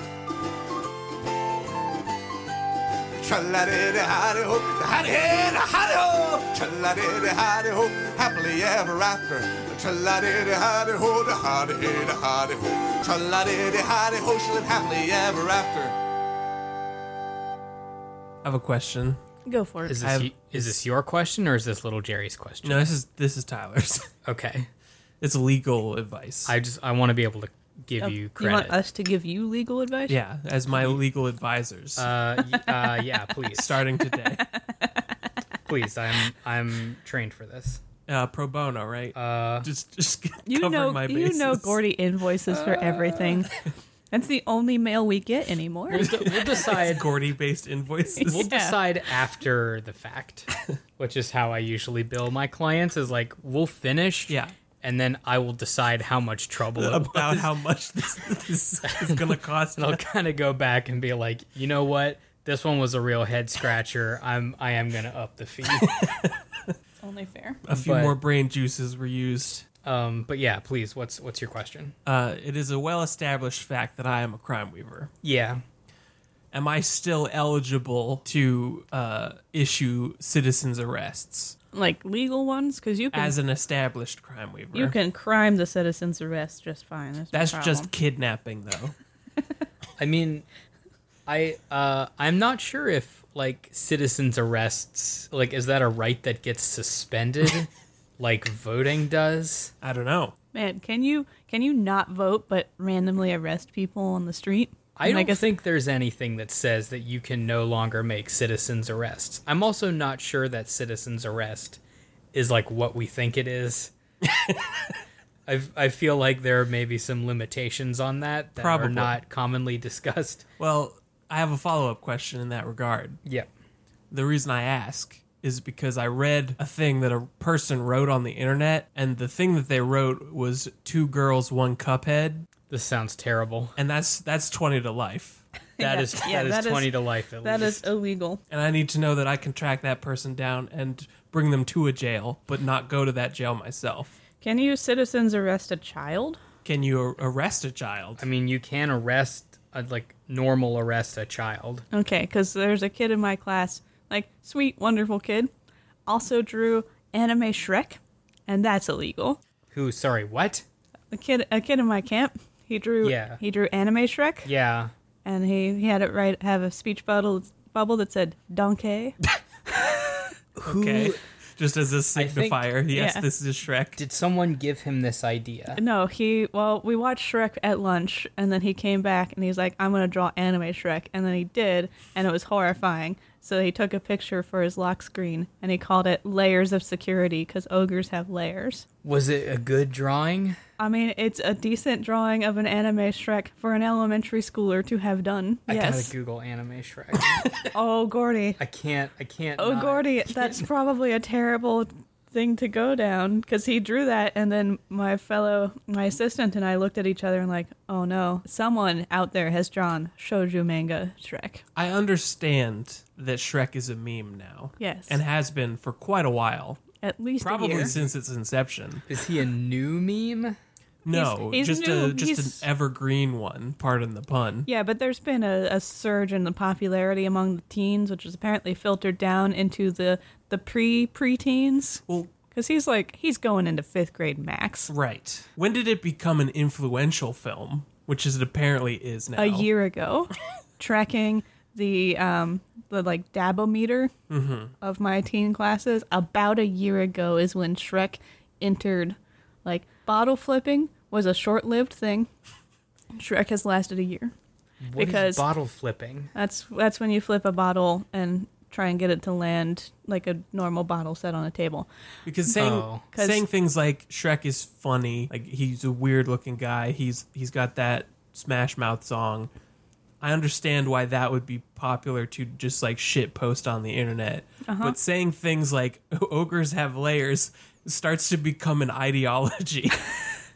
Tra-la-di-di-hi-di-ho, hi-di-hi-di-hi-di-ho, tra-la-di-di-hi-di-ho, happily ever after. Tra-la-di-di-hi-di-ho, hi-di-hi-di-hi-di-ho, tra-la-di-di-hi-di-ho, she lived happily ever after. I have a question. Go for it. Is I this, have- y is this your question or is this little Jerry's question? No, this is this is Tyler's. Okay. it's legal advice. I just I want to be able to give Oh, you want credit. us to give you legal advice? yeah, as my legal advisors uh, y- uh, yeah, please, starting today. please. I'm I'm trained for this. Uh, pro bono, right? Uh, just just You covering know, my you bases. know, Gordy invoices for everything. That's the only mail we get anymore. we'll, de- we'll decide. Gordy based invoices. We'll Yeah. decide after the fact, which is how I usually bill my clients. Is like we'll finish, Yeah. and then I will decide how much trouble. It was. about how much this, this is gonna cost. And I'll kind of go back and be like, you know what? This one was a real head scratcher. I'm I am gonna up the fee. It's only fair. a few but- more brain juices were used. um, but yeah, please. What's what's your question? Uh, it is a well established fact that I am a crime weaver. Yeah. Am I still eligible to uh, issue citizens arrests Like legal ones, because you can as an established crime weaver? you can crime the citizen's arrest just fine. There's no That's problem. just kidnapping, though. I mean, I uh, I'm not sure if like citizens arrests like is that a right that gets suspended, like voting does? I don't know. man. Can you can you not vote but randomly arrest people on the street? I And don't guess- think there's anything that says that you can no longer make citizens arrests. I'm also not sure that citizens arrest is like what we think it is. I I feel like there may be some limitations on that that Probably. are not commonly discussed. Well, I have a follow up question in that regard. Yeah. The reason I ask is because I read a thing that a person wrote on the internet, and the thing that they wrote was two girls, one cuphead, This sounds terrible. and that's that's twenty to life. That Yeah, is yeah, that that is is- twenty to life at that least. is illegal. And I need to know that I can track that person down and bring them to a jail, but not go to that jail myself. Can you citizens arrest a child? Can you ar- arrest a child? I mean, you can arrest, uh, like, normal arrest a child. Okay, because there's a kid in my class, like sweet, wonderful kid, also drew anime Shrek, and that's illegal. Who, sorry, what? A kid, a kid in my camp, he drew, Yeah. he drew anime Shrek, Yeah. and he, he had it right have a speech bubble bubble that said donkey. Okay. Just as a think- signifier, yes, Yeah. this is Shrek. Did someone give him this idea? no, he well, we watched Shrek at lunch, and then he came back and he's like, I'm gonna draw anime Shrek, and then he did, and it was horrifying. So he took a picture for his lock screen, and he called it layers of security because ogres have layers. Was it a good drawing? I mean, it's a decent drawing of an anime Shrek for an elementary schooler to have done. I gotta yes. Google anime Shrek. Oh, Gordy. I can't, I can't. Oh, not- Gordy, that's probably a terrible thing to go down because he drew that, and then my fellow, my assistant and I looked at each other and like, oh no, someone out there has drawn shoujo manga Shrek. I understand that Shrek is a meme now. Yes. And has been for quite a while. At least a Probably year. since its inception. Is he a new meme? No, he's just a new. just He's- an evergreen one, pardon the pun. Yeah, but there's been a, a surge in the popularity among the teens, which is apparently filtered down into the the pre preteens. Well, Because he's like, he's going into fifth grade max. right. When did it become an influential film, which is it apparently is now? A year ago, tracking the um the like dabometer of my teen classes. About a year ago is when Shrek entered. Like bottle flipping was a short lived thing. Shrek has lasted a year. What is Because- bottle flipping. That's that's when you flip a bottle and try and get it to land like a normal bottle set on a table. Because saying Oh. 'Cause- saying things like Shrek is funny, like he's a weird looking guy, he's he's got that Smash Mouth song. I understand why that would be popular to just like shit post on the internet. Uh-huh. But saying things like ogres have layers starts to become an ideology.